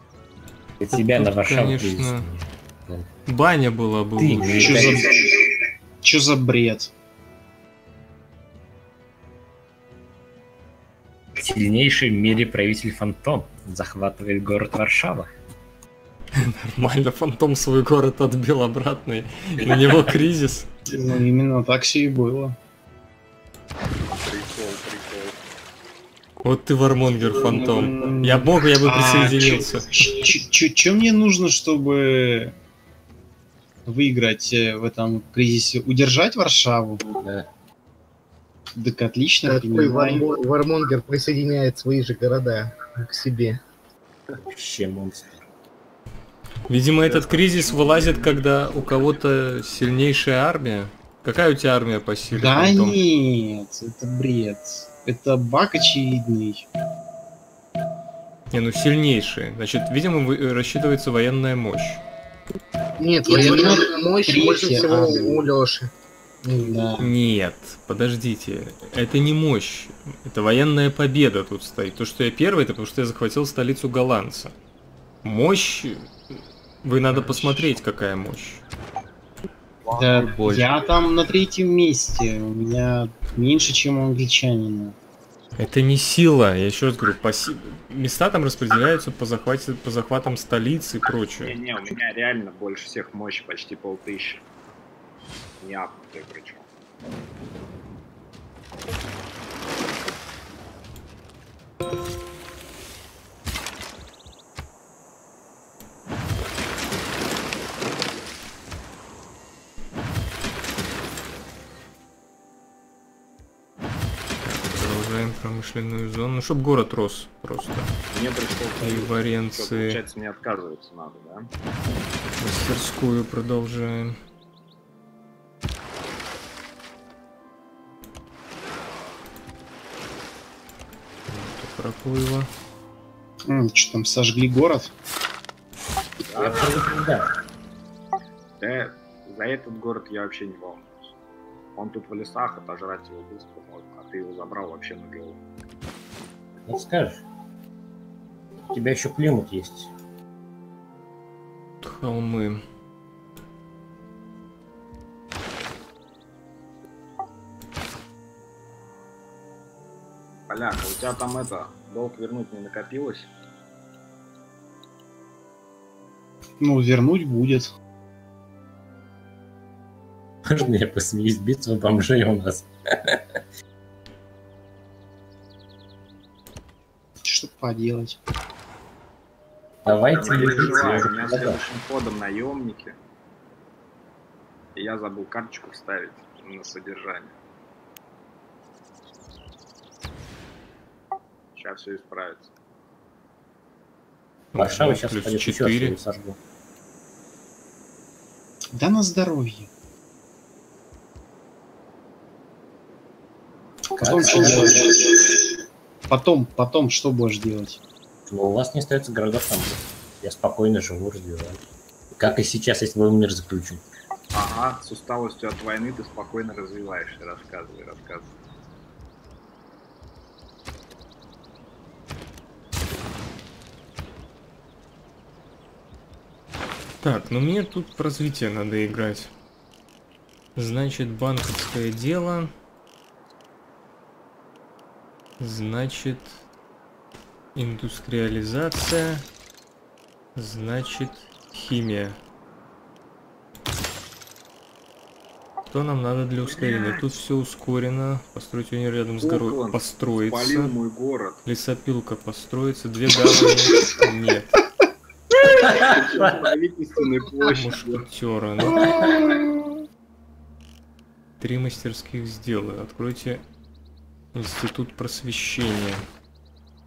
И тебя тут, на Варшаву конечно, кризис. Баня была бы Ты, лучше. Чё за... Чё за бред? Сильнейший в мире правитель Фантом захватывает город Варшава. Нормально, фантом свой город отбил обратно. и На него кризис. Ну, именно так все и было. Вот ты вармонгер фантом. Я мог, я бы А, присоединился. чё мне нужно, чтобы выиграть э, в этом кризисе? Удержать Варшаву? Да. Так отлично, Такой вармонгер присоединяет свои же города к себе. Вообще монстр. Видимо, этот кризис вылазит, когда у кого-то сильнейшая армия. Какая у тебя армия по силе? Да Фантом? нет, это бред. Это баг очевидный. Не, ну сильнейшая. Значит, видимо, вы- э, рассчитывается военная мощь. Нет, военная мощь больше всего армия. у Лёши. Да. Нет, подождите. Это не мощь. Это военная победа тут стоит. То, что я первый, это потому что я захватил столицу голландца. Мощь... Вы надо посмотреть, какая мощь. Да, больше. я там на третьем месте. У меня меньше, чем у англичанина. Это не сила, я еще раз говорю, по си- места там распределяются по, захвате, по захватам столицы и прочее. Не-не, у меня реально больше всех мощи, почти. Не апнутые причем. Продолжаем промышленную зону, ну, чтобы город рос просто. Мне пришло И Что, варенцы, получается, мне отказываться надо, да? мастерскую продолжаем. Проплыло. что там, сожгли город? Я предупреждаю. Да, за этот город я вообще не волнуюсь. Он тут в лесах, отожрать его быстро можно, а ты его забрал вообще на голову. Ну скажешь. У тебя еще климат есть. Холмы. Поляк, а у тебя там это, долг вернуть не накопилось? Ну, вернуть будет. Можно я посмеюсь? Битва бомжей у нас. Что поделать? Давайте биться, у меня следующим ходом наемники. И я забыл карточку вставить на содержание. Сейчас все исправится. Варшава Вот, сейчас плюс пойдет еще 4. раз сожгу. Да на здоровье. Потом, Как? что будешь? потом, потом что будешь делать? Но у вас не остается городов там. Я спокойно живу, развиваюсь. Как и сейчас, если бы мир заключен. Ага, с усталостью от войны ты спокойно развиваешься. Рассказывай, рассказывай. Так, ну мне тут в развитие надо играть. Значит, банковское дело. Значит, индустриализация. Значит, химия. Что нам надо для ускорения? Тут все ускорено. Построить универ рядом с горой. Спалил мой город. Лесопилка построится. Две гавани. Нет. Мушкетера. ну. Три мастерских сделаю. Откройте институт просвещения.